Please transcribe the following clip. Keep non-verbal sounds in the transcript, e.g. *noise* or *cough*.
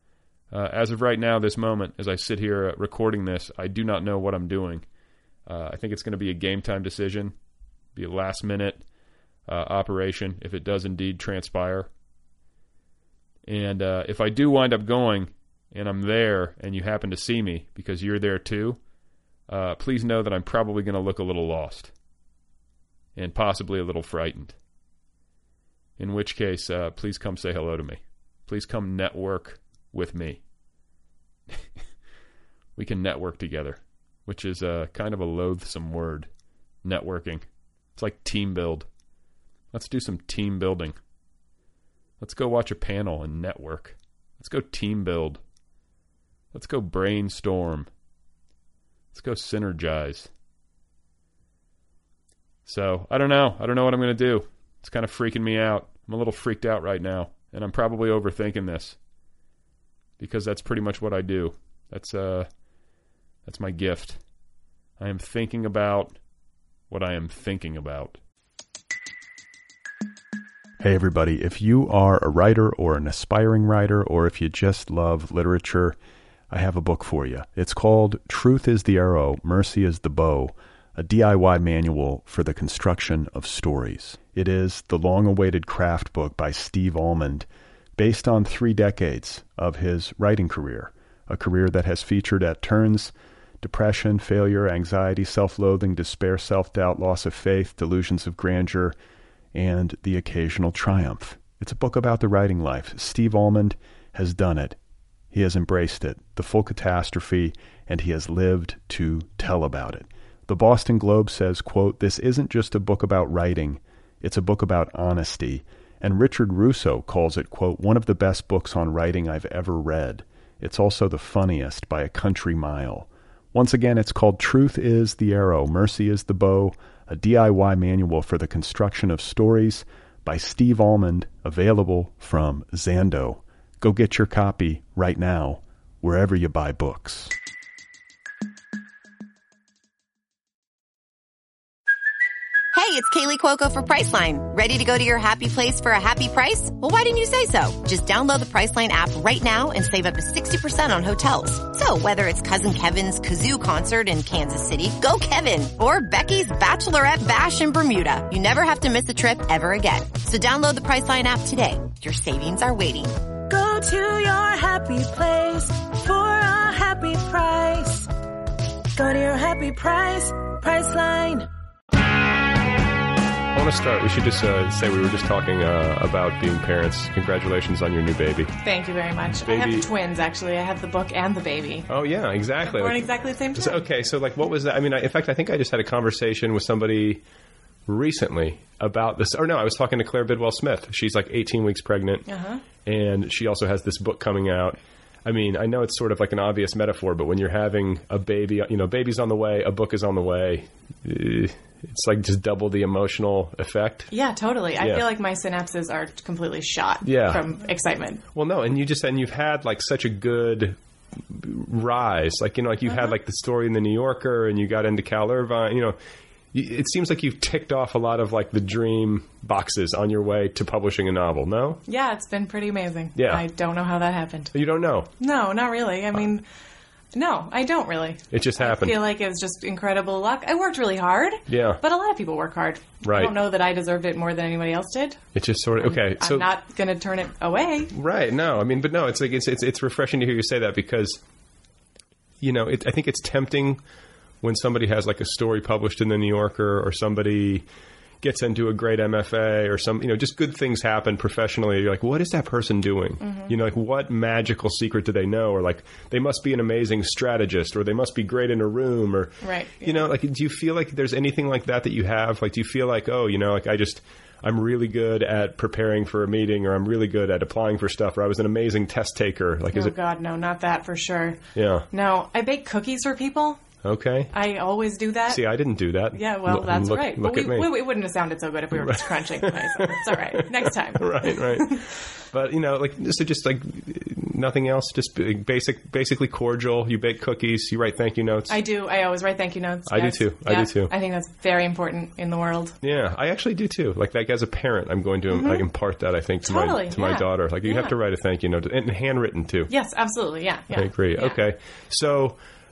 Uh, as of right now, this moment, as I sit here uh, recording this, I do not know what I'm doing. Uh, I think it's going to be a game time decision, be a last minute uh, operation if it does indeed transpire. And uh, if I do wind up going and I'm there and you happen to see me because you're there too, uh, please know that I'm probably going to look a little lost and possibly a little frightened in which case, uh, please come say hello to me. Please come network with me. *laughs* we can network together, which is uh, kind of a loathsome word. Networking. It's like team build. Let's do some team building. Let's go watch a panel and network. Let's go team build. Let's go brainstorm. Let's go synergize. So, I don't know. I don't know what I'm going to do. It's kind of freaking me out. I'm a little freaked out right now, and I'm probably overthinking this because that's pretty much what I do. That's uh that's my gift. I am thinking about what I am thinking about. Hey everybody, if you are a writer or an aspiring writer or if you just love literature, I have a book for you. It's called Truth is the Arrow, Mercy is the Bow, a DIY manual for the construction of stories. It is the long awaited craft book by Steve Almond, based on three decades of his writing career, a career that has featured at turns depression, failure, anxiety, self loathing, despair, self doubt, loss of faith, delusions of grandeur, and the occasional triumph. It's a book about the writing life. Steve Almond has done it. He has embraced it, the full catastrophe, and he has lived to tell about it. The Boston Globe says, quote, "This isn't just a book about writing, it's a book about honesty." And Richard Russo calls it, quote, "one of the best books on writing I've ever read. It's also the funniest by a country mile." Once again, it's called Truth is the Arrow, Mercy is the Bow, a DIY manual for the construction of stories by Steve Almond, available from Zando. Go get your copy right now, wherever you buy books. Hey, it's Kaylee Cuoco for Priceline. Ready to go to your happy place for a happy price? Well, why didn't you say so? Just download the Priceline app right now and save up to 60% on hotels. So whether it's Cousin Kevin's Kazoo concert in Kansas City, go Kevin, or Becky's Bachelorette Bash in Bermuda, you never have to miss a trip ever again. So download the Priceline app today. Your savings are waiting. Go to your happy place for a happy price. Go to your happy price, Priceline. I want to start. We should just uh, say we were just talking uh, about being parents. Congratulations on your new baby. Thank you very much. I Baby- have twins, actually. I have the book and the baby. Oh yeah, exactly. Born Like- exactly the same So, time. okay, so like, what was that? I mean, I, in fact, I think I just had a conversation with somebody recently about this. Or no, I was talking to Claire Bidwell Smith. She's like 18 weeks pregnant, Uh-huh. and she also has this book coming out. I mean, I know it's sort of like an obvious metaphor, but when you're having a baby, you know, baby's on the way, a book is on the way. eh, It's like just double the emotional effect. Yeah, totally. I Yeah. feel like my synapses are completely shot Yeah. from excitement. Well, no, and you just and you've had like such a good rise, like you know, like you Uh-huh. had like the story in the New Yorker, and you got into Cal Irvine. You know, you, it seems like you've ticked off a lot of like the dream boxes on your way to publishing a novel. No, Yeah, it's been pretty amazing. Yeah. I don't know how that happened. you don't know. No, not really. I mean, no, I don't really. It just I happened. feel like it was just incredible luck. I worked really hard. Yeah. But a lot of people work hard. Right. I don't know that I deserved it more than anybody else did. it just sort of okay. so I'm not going to turn it away. Right. No, I mean, but no, it's like it's it's, it's refreshing to hear you say that because, you know, it, I think it's tempting when somebody has like a story published in the New Yorker or somebody gets into a great MFA or some, you know, just good things happen professionally. You're like, what is that person doing? You know, like what magical secret do they know? Or like they must be an amazing strategist or they must be great in a room or, Right, you know, like do you feel like there's anything like that that you have? Like, do you feel like, oh, you know, like I just, I'm really good at preparing for a meeting or I'm really good at applying for stuff or I was an amazing test taker. Like, is oh, it, God, no, not that for sure. yeah. No, I bake cookies for people. Okay. I always do that. See, I didn't do that. yeah, well, Look- that's look- right. Look but at we, me. we- it wouldn't have sounded so good if we were just crunching. the mice. it's all right. Next time. *laughs* right, right. But you know, like so, just like *laughs* nothing else, just b- basic, basically cordial. You bake cookies, you write thank you notes. I do. I always write thank you notes. I do yes. too. I do Yeah. too. I think that's very important in the world. Mm-hmm. yeah, I actually do too. Like, like as a parent, I'm going to like impart that. I think to my Totally, to my yeah. daughter. Like, you have Yeah. to write a thank you note and handwritten too. Yes, absolutely. Yeah. yeah. I agree. Yeah. Okay, so